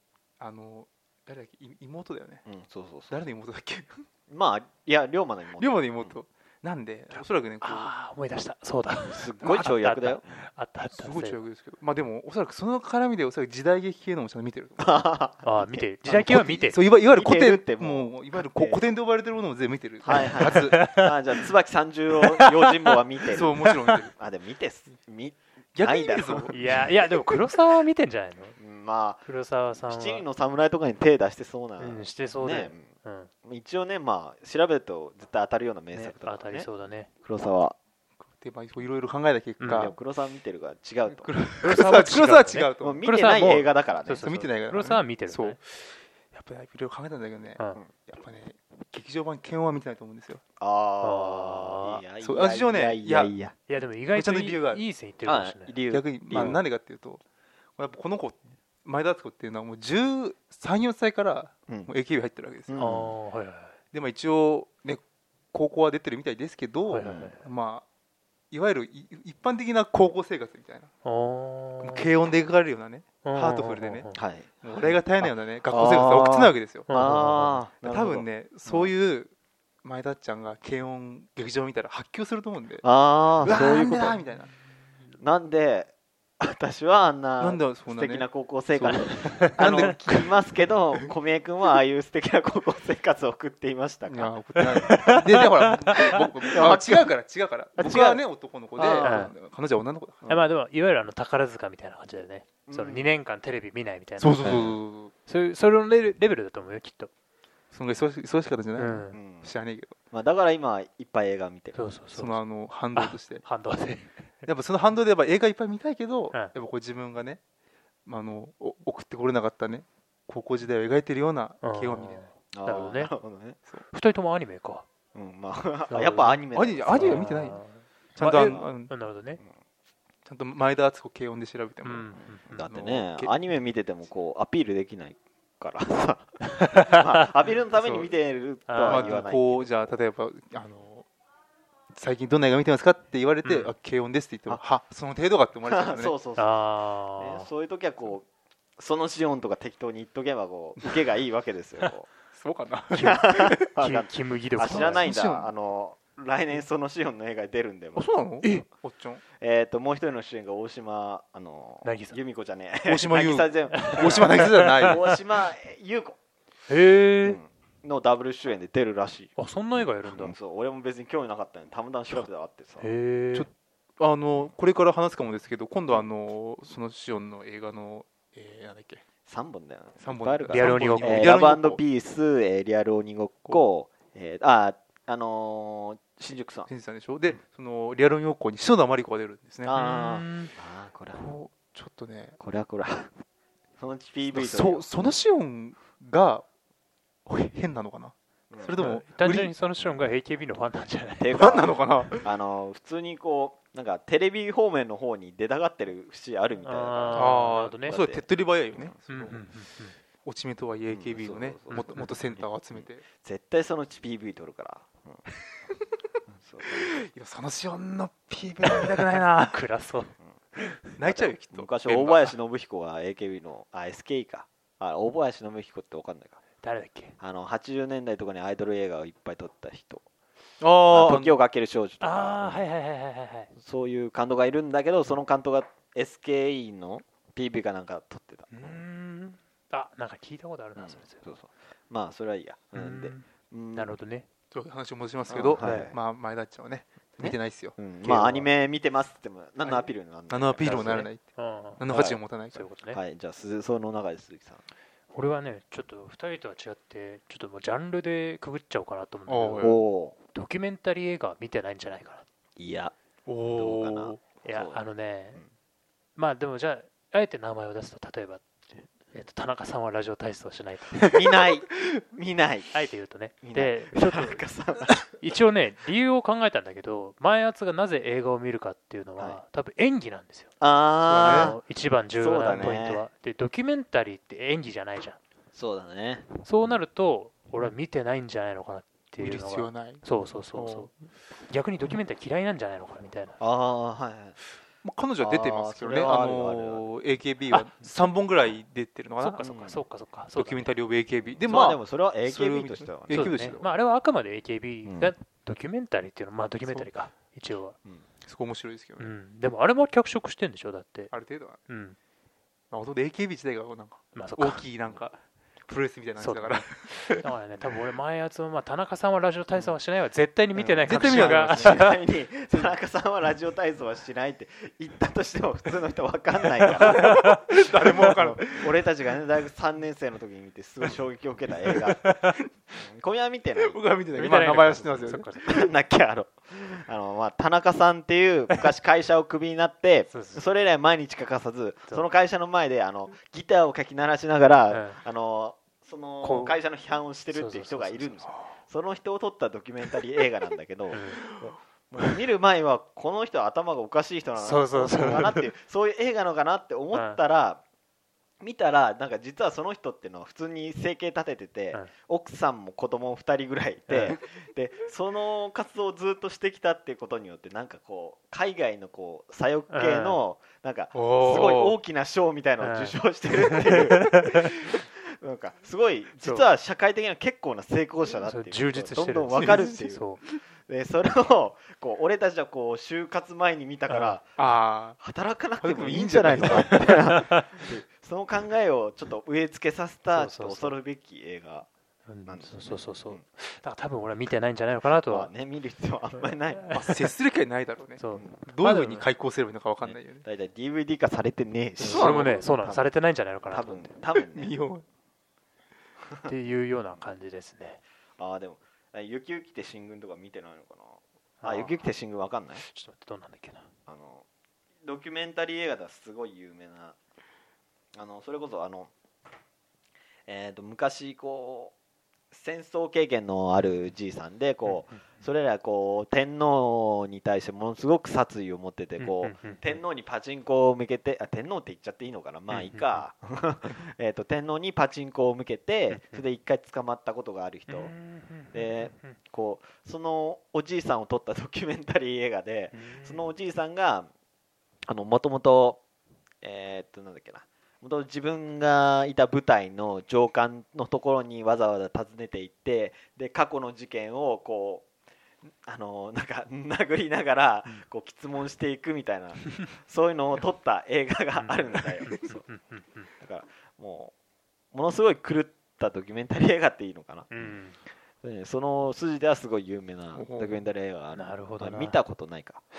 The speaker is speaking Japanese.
あの誰だっけい妹だよねうんそうそうそう誰の妹だっけまあいや龍馬の妹龍馬の妹、なんでおそらくねこうああ思い出したそうだうんすっごい跳躍 だよあったあったすごい中学ですけどまあでもおそらくその絡みでおそらく時代劇系のもちゃんと見てると思うああ見てる時代系は見てるそういわいわゆる古典見てるってももういわゆるこ古典で呼ばれてるものも全部見てるはいはい初あじゃあ椿三十郎用心棒は見てるそうもちろん見てる あでも見てすみ逆にいいですなよいだろいやいやでも黒沢は見てんじゃないのうんま黒沢さんあは七人の侍とかに手出してそうな、うんしてそうだよ、ねうんうん一応ねまあ調べると絶対当たるような名ね作とか、ね当たりそうだね黒沢でまあそういろいろ考えた結うんで果も黒沢見てるから違うと黒黒沢は違うもうと見てな黒沢いも映画だからねそうそう見てないからね黒沢は見てる、ね、そうやっぱりいろいろ考えたんだけどねうやんっぱね劇場版剣は見てないと思うんですよあああーいやいやそう私もねいやいやいいやいやでも意外とちゃんとい理由があるいいい線いってるかもあしれない理由逆にまあ理由なんでかっていうとやっぱこの子前田敦子っていうのはもう1314歳からうんもう AKB 入ってるわけですようあんあはいはいでまあ一応ね高校は出てるみたいですけど、はいはいはいまあいわゆるい一般的な高校生活みたいなあもうー軽音で描かれるようなねハハートフルでねはいもう俺が絶えないようなね学校生活を送ってたわけですよあー多分ねそういう前田ちゃんが軽音劇場見たら発狂すると思うんであうあわそういうこなんだとみたいななんで私はあんななんだそん素なね敵な高校生活な あんので聞きますけど小宮君はああいう素敵な高校生活を送っていましたいやか送ってないでだから僕僕僕あ違うから違うからあ僕はね男の子であ彼女は女の子だからあまあでもいわゆるあの宝塚みたいな感じだよね、うんその2年間テレビ見ないみたいなそうそうそうそうそういうそれのレベルレベルだと思うよきっと、そのぐらい忙し忙しかったんじゃう、ない、うんん知らねえけどまあだから今いっぱい映画見てるそうそうそうそのあの反動として反動でやっぱその反動でやっぱ映画いっぱい見たいけど、うんやっぱこう自分がね、まあ、あのお送ってこれなかったね高校時代を描いてるようなうん気を見れない、あーなるほどねなるほどね。二人ともアニメかうん、ま あ、やっぱアニメだアニメアニメは見てないあーちゃんとあまのあのあえなるほどねちゃんと前田敦子軽音で調べてうんも、うんだってねあ、のアニメ見ててもこうアピールできないか らさ、まあアピールのために見てるとまは言わあ、ない。こうじゃあ例えばあの最近どんな映画見てますかって言われて、うんあ軽音ですって言ってもはその程度かって思われちゃうんだ そようねそうそあう。ねあそういう時はこうそのシオンとか適当に言っとけばこう受けがいいわけですよ。こそうかなうわかんないキムギ力あ知らないんシオンだ。あの来年そのシオンの映画出るんで。あそうなのえおっちゃんえっともう一人の主演が大島あの渚由美子じゃねえ。大 島優渚じゃん大島渚じゃ ないよ大島優子へえうんのダブル主演で出るらしい。あそんな映画やるんだうへんそう俺も別に興味なかったのにたまたま調べたらあってさ。えちょっあのこれから話すかもですけど今度あのそのシオンの映画の、えー、なんだっけ三本だよね。三いっ本ぱいあるからリアル鬼ごっこえーリアラル鬼ごっこブピース、えーリアル鬼ごっこ、えーあー、あのー新宿さん。先生さんでしょでそのリアル鬼ごっこに篠田麻里子が出るんですねあああーこれはこうちょっとねこれはこれは。 そのうち PV そとそのシオンがおい変なのかなうんそれとも単純にそのシオンが AKB のファンなんじゃないていうファンなかのかなあのー普通にこうなんかテレビ方面の方に出たがってる節あるみたいなあー感なるほどねそうだ手っ取り早いよね、うんうんうんうそうん落ち目とはいえ AKB をねうんそうそ元うそう元センターを集めて、いじ。絶対そのうち PV 撮るから。うんそうやそのシオンの PV は見たくないな暗そう泣いちゃうよきっと昔大林信彦が AKB のあ SKE か。あ大林信彦ってわかんないか。誰だっけあの80年代とかにアイドル映画をいっぱい撮った人あ時をかける少女とあかあはいはいはいはいはいはいそういう監督がいるんだけどその監督が SKE の PV かなんか撮ってたうーんあなんか聞いたことあるうんなそそうれそうまあそれはいいやううんでんうんなるほどねという話を戻しますけど、うんはいまあ前田っちゃんはね見てないっすよ、うん経営まはあアニメ見てますって言っても何のアピールにもなんない何のアピールもならないってうん何の価値を持たないかそうら、いうことねはいじゃあ鈴その中で鈴木さん俺はねちょっと2人とは違ってちょっともうジャンルでくぐっちゃおうかなと思うんだはけいどおおおドキュメンタリー映画は見てないんじゃないかなーいやおどうかないやそうあのね、うんまあでもじゃああえて名前を出すと例えば、えっと田中さんはラジオ体操し ないと見ない見ないあえて言うとね見ないでちょっと なんかさ一応ね理由を考えたんだけど前圧がなぜ映画を見るかっていうのは、はい多分演技なんですよあああの一番重要そうなだねポイントは、でドキュメンタリーって演技じゃないじゃんそうだねそうなると俺は見てないんじゃないのかなって見いるうの必要がはない、そうそうそうそう逆にドキュメンタリー嫌いなんじゃないのかみたいなああはいはいまあ、彼女は出てますけどねあーそれあはあるのー AKB は3本ぐらい出てるのかそなっかそっかそっかそっかそドうだキュメねンタリーオブ AKB でまあまであもそれはそれを AKB 見てとしてはねえそうだ影響ねですよまあ、あれはあくまでう AKB んがドキュメンタリーっていうのは、まあドキュメンタリーか、一応は、すごい面白いですけどうね、ん。でもあれも脚色してんでしょ、だって。ある程度はね、うん。まあ、ほとんど AKB 自体がなんかまあそっ大か。きいなんかプロレスみたいな感じだからだからね、多分俺、前やつも、まあ、田中さんはラジオ体操はしないは絶対に見てないうん確信が、 絶対実際に田中さんはラジオ体操はしないって言ったとしても普通の人分かんないから 誰も分からない俺たちがね大学3年生の時に見てすごい衝撃を受けた映画 うん今夜は見てない僕は見てないけど、見まてあ、名ないのか前は知ってますよ、そっねかそっか なんだっけあのあの、まあ、田中さんっていう昔会社をクビになってそうそうそれ以来毎日欠かさずそうその会社の前であのギターをかき鳴らしながら、うんあのそこのう会社の批判をしてるっていう人がいるんですよその人を撮ったドキュメンタリー映画なんだけ うどん見る前はこの人は頭がおかしい人なのそうそうそうかなっていうそういう映画のかなって思ったら、見たらなんか実はその人っていうのは普通に生計立ててて、うん奥さんも子供二2人ぐらいいて、でその活動をずっとしてきたっていうことによってなんかこう海外のこう左翼系のなんかすすごい大いきな賞みたいのを受賞してるっていう。 なんかすごい実は社会的には結構な成功者だってそいうう充実してるどんどん分かるってい うそうでそれをこう俺たちはこう就活前に見たからあ働かなくてもいいんじゃないのかっていうその考えをちょっと植え付けさせたちそょうっとそうそ恐うるべき映画うんなんですよねそうそうそううんだから多分俺は見てないんじゃないのかなとまは、あね見る必要はあんまり ないあ、まあ、接する機会ないだろうねそうどういうふうに開講すればいいのか分かんないよね大体 DVD 化されてねえしそうなそれのもねそうなのされれてないんじゃないのかな多と思っ分て多分見ねようっていうような感じですねああでもあ雪雪って新軍とか見てないのかなああー雪雪って新軍わかんないちょっと待ってどうなんだっけなあのドキュメンタリー映画ではすごい有名なあのそれこそあの、えー、と昔こう戦争経験のあるじいさんでこうんうそれらこう天皇に対してものすごく殺意を持っててこう、うんうんうん天皇にパチンコを向けてあ天皇って言っちゃっていいのかなまあいいか えっと天皇にパチンコを向けてそれで一回捕まったことがある人でこうそのおじいさんを撮ったドキュメンタリー映画でそのおじいさんがもともとえっとなんだっけな元々自分がいた部隊の上官のところにわざわざ訪ねて行ってで過去の事件をこうあのなんか殴りながらこう質問していくみたいなそういうのを 撮った映画があるんだよそううんうんうんだからもうものすごい狂ったドキュメンタリー映画っていいのかなうんでねその筋ではすごい有名なおドほキュメンタリー映画があるなるほどあな見たことないか、